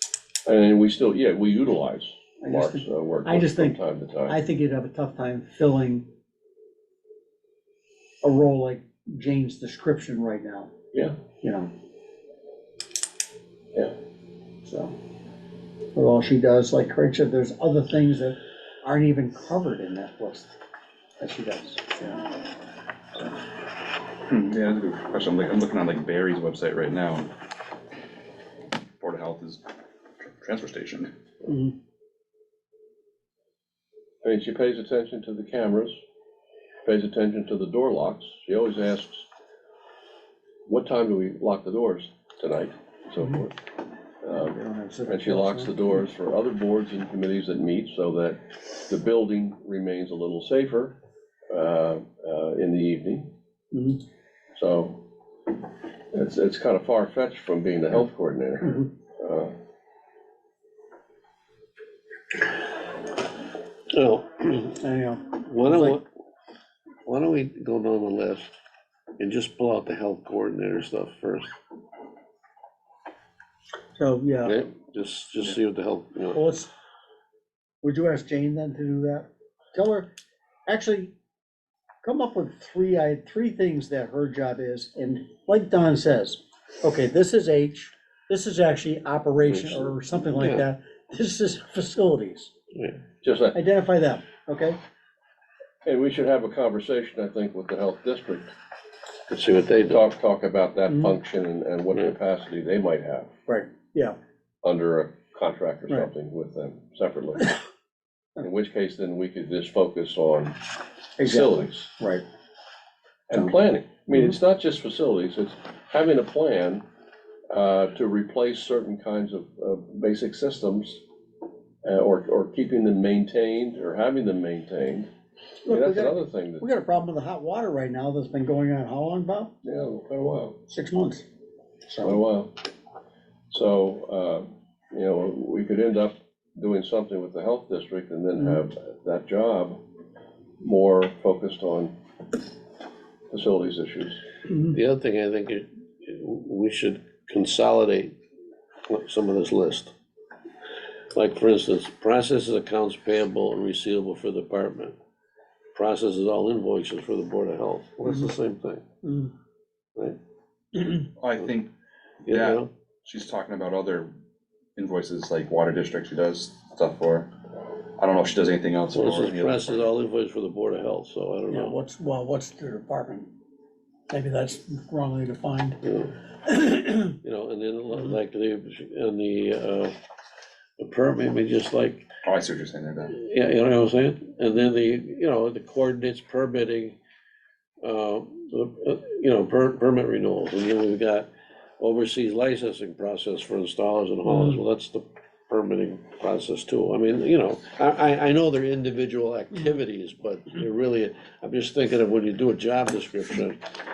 and we still, yeah, we utilize I just Mark's think- uh, work I just from think- time to I time. think you'd have a tough time filling a role like Jane's description right now, Yeah, you know? Yeah. So, with all she does, like Craig said, there's other things that aren't even covered in that list that she does, you know? Hmm, Yeah, that's a good question. I'm like, I'm looking on like Barry's website right now. and Board of Health is tr- transfer station. Mhm. I mean, she pays attention to the cameras, pays attention to the door locks. She always asks, what time do we lock the doors tonight, Mm-hmm. so forth. Um, They don't have civic And she locks the council. doors for other boards and committees that meet so that the building remains a little safer uh, uh, in the evening. Mhm. So it's, it's kind of far-fetched from being the health Mm-hmm. coordinator. Uh, So, Anyhow, why don't, why don't we go down the list and just pull out the health coordinator stuff first? so, yeah. Okay, just, just see what the health, you know, Well, let's, would you ask Jane then to do that? Tell her, actually, come up with three, I, three things that her job is, and like Don says, okay, this is H, this is actually operation or something like that, this is facilities, Just that, identify them, okay? and we should have a conversation, I think, with the health district. see what they do. Talk, talk about that Mhm. function and- and what Yeah. capacity they might have Right. Yeah, under a contract or Right. something with them separately. In which case, then we could just focus on exactly, facilities. right, And Um, planning. I mean, it's not just facilities, it's having a plan uh, to replace certain kinds of, of basic systems uh, or, or keeping them maintained or having them maintained. I mean, Look, we That's got- another thing that, we got a problem with the hot water right now that's been going on, how long, Bob? you know, quite a while, Six months, quite a so, while. So, uh, you know, we could end up doing something with the health district and then have that job more focused on facilities issues. mhm, The other thing I think is, we should consolidate some of this list. Like, for instance, processes accounts payable and receivable for the department, processes all invoices for the Board of Health, well, that's the same thing, mhm, I think you Yeah. know? she's talking about other invoices like water district she does stuff for. I don't know if she does anything else. So or this any is other- processes all invoices for the Board of Health, so I don't yeah, know. what's, well, what's the department? Maybe that's wrongly defined. Mm-hmm. you know. You know, and then li- like the, and the, uh, the permit, maybe just like, Oh, I see what you're saying there, Dan. yeah, you know what I'm saying? And then the, you know, the coordinates permitting, uh, the, uh, you know, per, permit renewals, and then we've got overseas licensing process for installers and haulers, well, that's the permitting process too. I mean, you know, I, I, I know they're individual activities, but they're really, I'm just thinking of when you do a job description,